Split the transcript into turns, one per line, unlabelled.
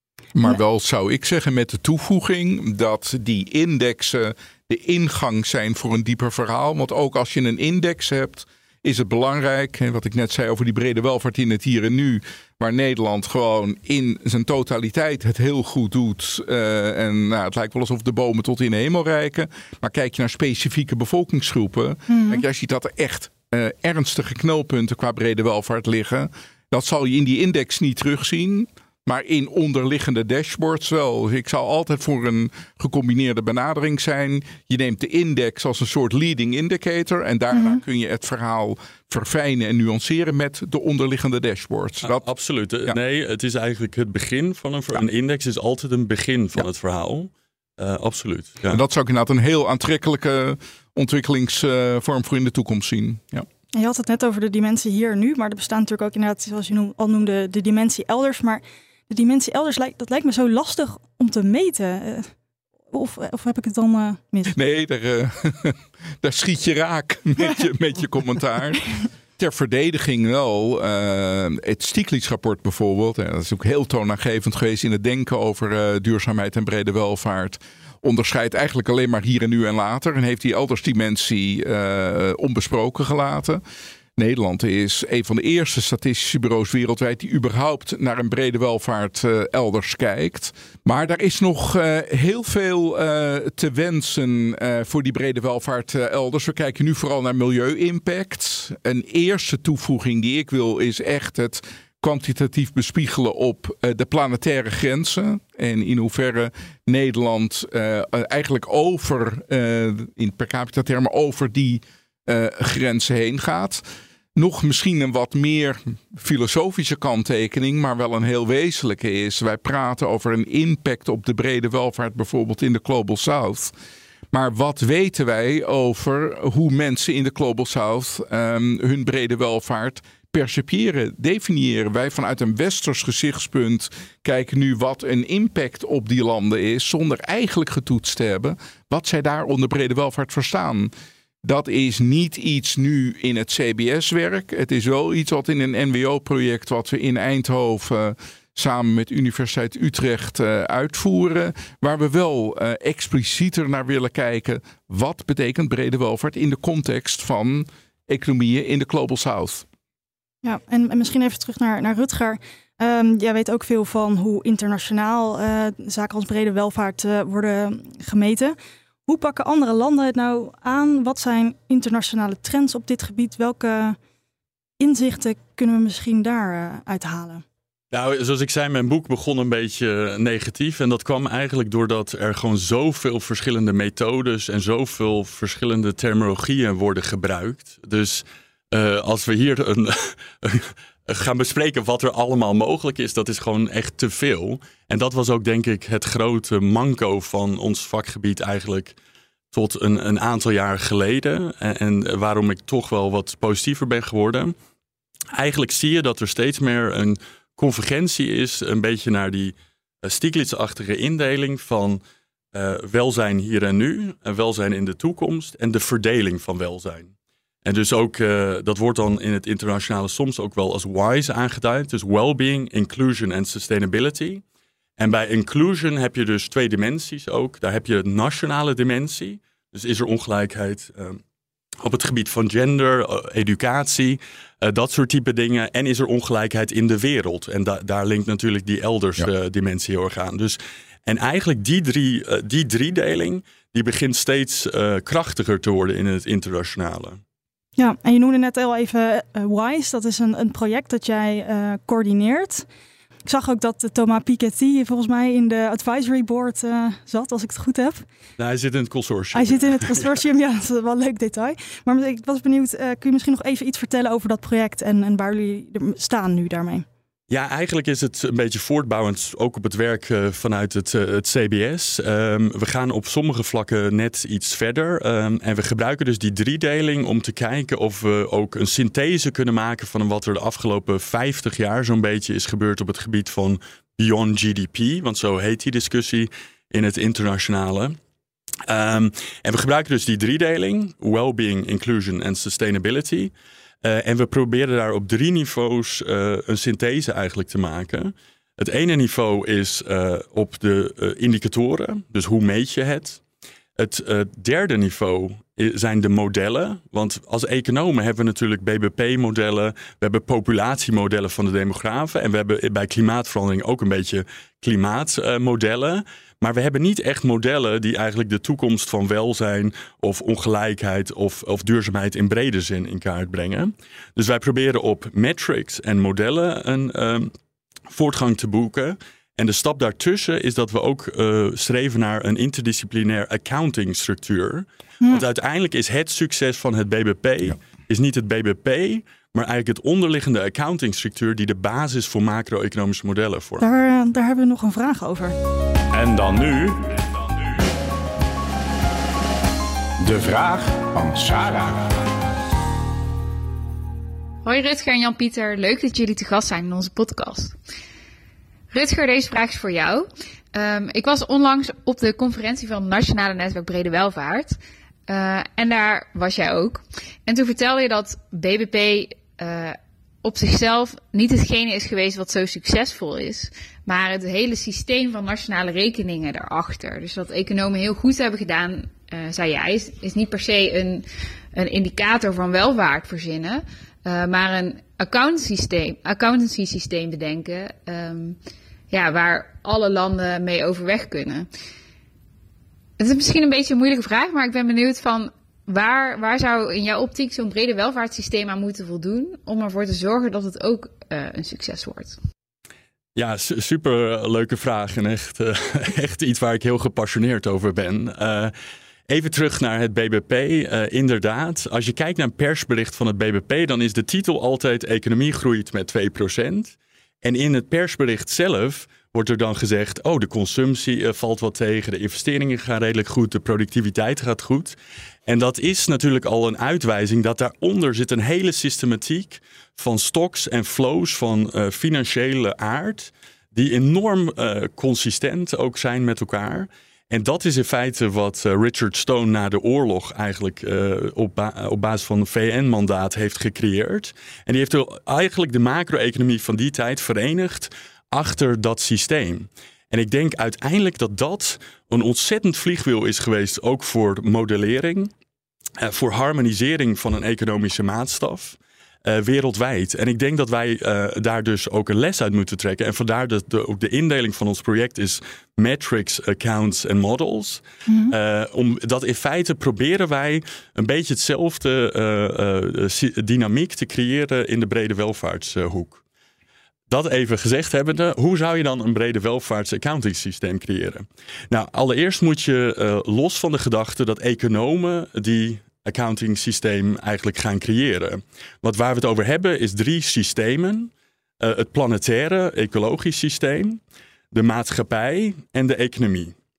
Maar wel zou ik zeggen met de toevoeging dat die indexen de ingang zijn voor een dieper verhaal. Want ook als je een index hebt, is het belangrijk, wat ik net zei over die brede welvaart in het hier en nu, waar Nederland gewoon in zijn totaliteit het heel goed doet. Uh, en nou, het lijkt wel alsof de bomen tot in de hemel reiken. Maar kijk je naar specifieke bevolkingsgroepen, mm. je ziet dat er echt uh, ernstige knelpunten qua brede welvaart liggen. Dat zal je in die index niet terugzien. Maar in onderliggende dashboards wel. Ik zou altijd voor een gecombineerde benadering zijn. Je neemt de index als een soort leading indicator. En daarna mhm. kun je het verhaal verfijnen en nuanceren met de onderliggende dashboards.
Dat, absoluut. Nee, het is eigenlijk het begin van een, een index is altijd een begin van het verhaal. Uh, absoluut.
En dat zou ik inderdaad een heel aantrekkelijke ontwikkelingsvorm voor in de toekomst zien. Ja.
Je had het net over de dimensie hier en nu, maar er bestaat natuurlijk ook inderdaad, zoals je al noemde, de dimensie elders. Maar de dimensie elders, dat lijkt me zo lastig om te meten. Eh, of, of heb ik het dan uh, mis?
Nee, daar, uh, daar schiet je raak met je, met je commentaar. Ter verdediging wel, uh, het Stiglitz-rapport bijvoorbeeld, dat is ook heel toonaangevend geweest in het denken over duurzaamheid en brede welvaart onderscheidt eigenlijk alleen maar hier en nu en later. En heeft die elders dimensie onbesproken gelaten. Nederland is een van de eerste statistische bureaus wereldwijd die überhaupt naar een brede welvaart uh, elders kijkt. Maar daar is nog uh, heel veel uh, te wensen voor die brede welvaart elders. We kijken nu vooral naar milieu-impact. Een eerste toevoeging die ik wil is echt het kwantitatief bespiegelen op de planetaire grenzen. En in hoeverre Nederland eigenlijk over, in per capita termen, over die grenzen heen gaat nog misschien een wat meer filosofische kanttekening, maar wel een heel wezenlijke is. Wij praten over een impact op de brede welvaart, bijvoorbeeld in de Global South. Maar wat weten wij over hoe mensen in de Global South um, hun brede welvaart percepiëren, definiëren? Wij vanuit een westers gezichtspunt kijken nu wat een impact op die landen is, zonder eigenlijk getoetst te hebben wat zij daar onder brede welvaart verstaan. Dat is niet iets nu in het CBS-werk. Het is wel iets wat in een NWO-project wat we in Eindhoven uh, samen met Universiteit Utrecht uh, uitvoeren. Waar we wel uh, explicieter naar willen kijken. Wat betekent brede welvaart in de context van economieën in de Global South?
Ja, en, en misschien even terug naar, naar Rutger. Um, jij weet ook veel van hoe internationaal zaken als brede welvaart worden gemeten. Hoe pakken andere landen het nou aan? Wat zijn internationale trends op dit gebied? Welke inzichten kunnen we misschien daar uh, uithalen?
Nou, zoals ik zei, mijn boek begon een beetje negatief. En dat kwam eigenlijk doordat er gewoon zoveel verschillende methodes en zoveel verschillende terminologieën worden gebruikt. Dus uh, als we hier een, gaan bespreken wat er allemaal mogelijk is, dat is gewoon echt te veel. En dat was ook denk ik het grote manco van ons vakgebied eigenlijk tot een, een aantal jaar geleden. En, waarom ik toch wel wat positiever ben geworden. Eigenlijk zie je dat er steeds meer een convergentie is, een beetje naar die uh, Stiglitz-achtige indeling van uh, welzijn hier en nu, en welzijn in de toekomst en de verdeling van welzijn. En dus ook, uh, dat wordt dan in het internationale soms ook wel als WISE aangeduid. Dus well-being, inclusion en sustainability. En bij inclusion heb je dus twee dimensies ook. Daar heb je nationale dimensie. Dus is er ongelijkheid uh, op het gebied van gender, uh, educatie, dat soort type dingen. En is er ongelijkheid in de wereld. En da daar linkt natuurlijk die elders ja. dimensie heel erg aan. Dus, en eigenlijk die, drie, die driedeling, die begint steeds krachtiger te worden in het internationale.
Ja, en je noemde net al even uh, WISE. Dat is een, een project dat jij uh, coördineert. Ik zag ook dat Thomas Piketty volgens mij in de advisory board uh, zat, als ik het goed heb.
Nou, hij zit in het consortium.
Hij zit in het consortium, ja, dat is wel een leuk detail. Maar ik was benieuwd, kun je misschien nog even iets vertellen over dat project en, en waar jullie staan nu daarmee?
Ja, eigenlijk is het een beetje voortbouwend, ook op het werk uh, vanuit het, het CBS. Ehm, we gaan op sommige vlakken net iets verder. Um, en we gebruiken dus die driedeling om te kijken of we ook een synthese kunnen maken van wat er de afgelopen 50 jaar zo'n beetje is gebeurd op het gebied van Beyond GDP. Want zo heet die discussie in het internationale. Ehm, en we gebruiken dus die driedeling: well-being, inclusion en sustainability. Uh, en we proberen daar op drie niveaus uh, een synthese eigenlijk te maken. Het ene niveau is uh, op de indicatoren, dus hoe meet je het? Het derde niveau zijn de modellen. Want als economen hebben we natuurlijk BBP-modellen, we hebben populatiemodellen van de demografen en we hebben bij klimaatverandering ook een beetje klimaatmodellen. Maar we hebben niet echt modellen die eigenlijk de toekomst van welzijn of ongelijkheid of, of duurzaamheid in brede zin in kaart brengen. Dus wij proberen op metrics en modellen een uh, voortgang te boeken. En de stap daartussen is dat we ook uh, streven naar een interdisciplinair accounting structuur. Want uiteindelijk is het succes van het BBP is niet het BBP, maar eigenlijk het onderliggende accounting structuur die de basis voor macro-economische modellen vormt.
Daar, daar hebben we nog een vraag over.
En dan nu. De vraag van Sarah.
Hoi Rutger en Jan-Pieter, leuk dat jullie te gast zijn in onze podcast. Rutger, deze vraag is voor jou. Um, ik was onlangs op de conferentie van het Nationale Netwerk Brede Welvaart. Uh, en daar was jij ook. En toen vertelde je dat BBP uh, op zichzelf niet hetgene is geweest wat zo succesvol is, maar het hele systeem van nationale rekeningen daarachter. Dus wat economen heel goed hebben gedaan, uh, zei jij, is, is, niet per se een, een indicator van welvaart verzinnen, uh, maar een accountancy-systeem accountancy systeem bedenken, um, ja, waar alle landen mee overweg kunnen. Het is misschien een beetje een moeilijke vraag, maar ik ben benieuwd van Waar, waar zou in jouw optiek zo'n brede welvaartssysteem aan moeten voldoen om ervoor te zorgen dat het ook uh, een succes wordt?
Ja, super leuke vraag en echt, uh, echt iets waar ik heel gepassioneerd over ben. Even terug naar het BBP. inderdaad, als je kijkt naar een persbericht van het BBP, dan is de titel altijd economie groeit met 2%. En in het persbericht zelf wordt er dan gezegd: oh, de consumptie valt wat tegen, de investeringen gaan redelijk goed, de productiviteit gaat goed. En dat is natuurlijk al een uitwijzing dat daaronder zit een hele systematiek van stocks en flows van uh, financiële aard, die enorm uh, consistent ook zijn met elkaar. En dat is in feite wat Richard Stone na de oorlog eigenlijk op, op, basis van een VN-mandaat heeft gecreëerd. En die heeft eigenlijk de macro-economie van die tijd verenigd achter dat systeem. En ik denk uiteindelijk dat dat een ontzettend vliegwiel is geweest, ook voor modellering, uh, voor harmonisering van een economische maatstaf. Uh, wereldwijd. En ik denk dat wij uh, daar dus ook een les uit moeten trekken. En vandaar dat de, ook de indeling van ons project is metrics, accounts en models. Mm -hmm. uh, omdat in feite proberen wij een beetje hetzelfde dynamiek te creëren in de brede welvaartshoek. Dat even gezegd hebbende, hoe zou je dan een brede welvaartsaccounting systeem creëren? Nou, allereerst moet je uh, los van de gedachte dat economen die accounting systeem eigenlijk gaan creëren. Want waar we het over hebben is drie systemen. Uh, het planetaire ecologisch systeem, de maatschappij en de economie.